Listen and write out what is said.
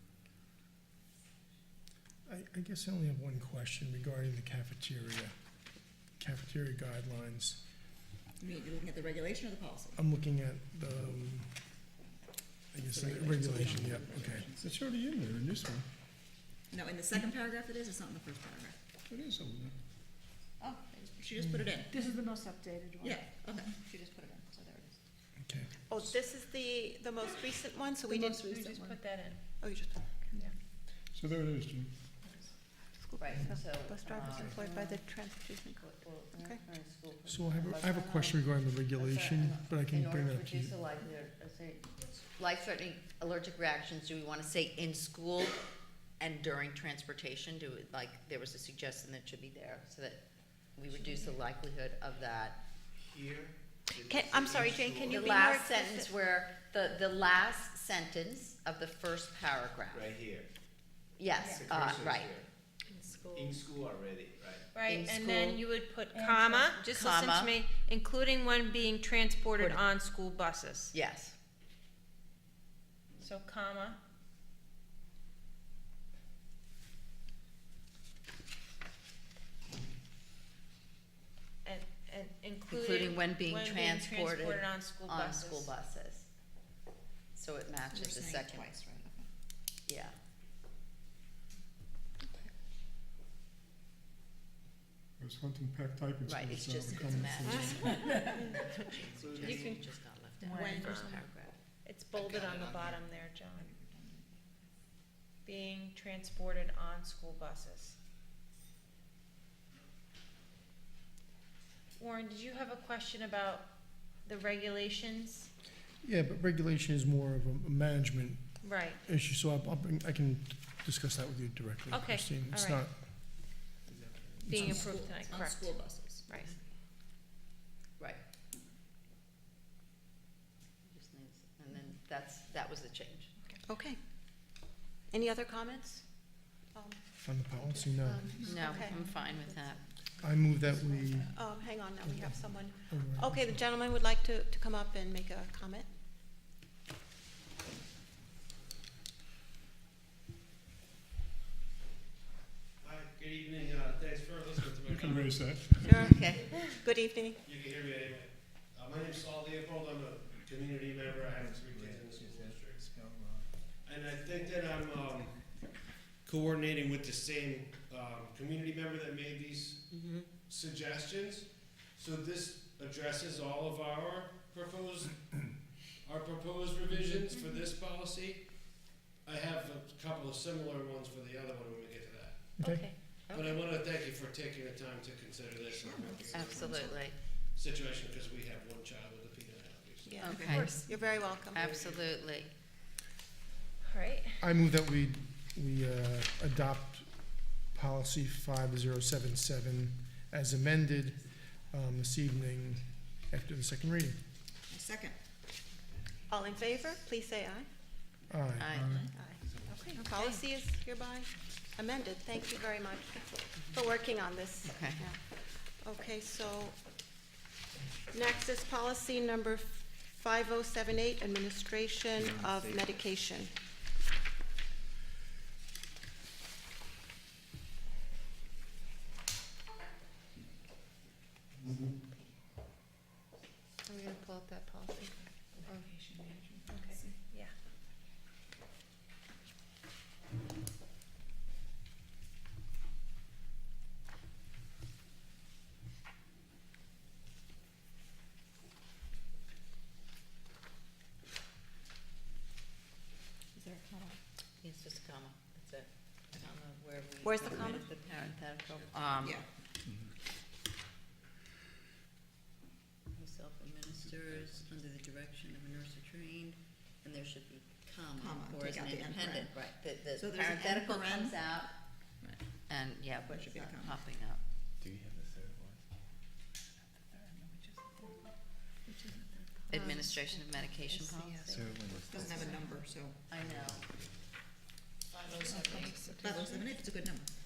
why. I, I guess I only have one question regarding the cafeteria, cafeteria guidelines. You mean, you're looking at the regulation or the policy? I'm looking at the, um, I guess, the regulation, yeah, okay. It's already in there in this one. No, in the second paragraph it is, it's not in the first paragraph. It is over there. Oh, she just put it in. This is the most updated one. Yeah, okay, she just put it in, so there it is. Okay. Oh, this is the, the most recent one, so The we didn't. most recent one. that in. Oh, you just, So there it is, Jim. Right, so. bus drivers uh, employed by the transportation. co- Okay. So I have, a I have a question regarding the regulation, but I can In order bring to that up to you. reduce the life, uh, say, life-threatening allergic reactions, do we wanna say in school and during transportation? Do it, like, there was a suggestion that should be there, so that we reduce the likelihood of that. Here. it Can- is I'm in sorry, Jane, can short- you The be more last explicit? sentence where, the, the last sentence of the first paragraph. Right here. Yes, The uh, cursor's right. here. In school already, right? Right, in and school. then you would put comma, just listen Comma. to me, including one being transported Transported. on school buses. Yes, So comma, and, and including. including when being transported transported on school on buses. school buses. So it We're matches the saying it second, twice, right, okay. yeah. There's hunting pack typing Right, it's just, it's a match. Including- just got left out. When- First paragraph. It's bolded got on it the on bottom there, John. Being transported on school buses. Warren, did you have a question about the regulations? Yeah, but regulation is more of a- a management Right, issue, so I'll, I'll bring, I can discuss that with you directly, Okay, Christine. It's all right. not, being On school- approved tonight, On correct, school buses. right. Right. Just needs- And then that's, that was the change. Okay. Any other comments? Um, on the policy, Um, no. No, Okay. I'm fine with that. I move that we, Um, hang on, now we have someone. Okay, the gentleman would like to, to come up and make a comment. Hi, good evening, uh, thanks for listening to me. raise that. Sure. Okay. Good evening. You can hear me anyway. Uh, my name's Saul Leopold, I'm a community member, I have three kids in the school district. And I think that I'm, um, coordinating with the same, um, community member that made these suggestions. So this addresses all of our proposed, our proposed revisions for this policy. I have a couple of similar ones for the other one when we get to that. Okay, But I want to thank you for taking the time to consider this and working on this Absolutely. situation because we have one child with a peanut allergy. Yeah, Okay. You're very welcome. Absolutely. All right, I move that we, we, uh, adopt policy five zero seven seven as amended, um, this evening after the second reading. A second. All in favor, please say Aye. aye. I- Aye. Okay, policy is hereby amended. Thank you very much for working on this. Okay. Yeah. Okay, so next is policy number 5078, administration of medication. are we gonna pull up that policy? Okay, yeah. Is there a comma? It's just a comma, that's it. Comma where we. Where's the comma? The parenthetical. Um, Yeah. who self-administers under the direction of a nurse or trained, and there should be comma, Comma, or take is an out the end independent, right, the, So the there's an end parenthetical paren. comes out. Right. And, yeah, There but it's should be a not comma. popping up. Do you have the third one? Administration of medication policy. Doesn't have a number, so. I know. Five oh seven eight, it's a good number.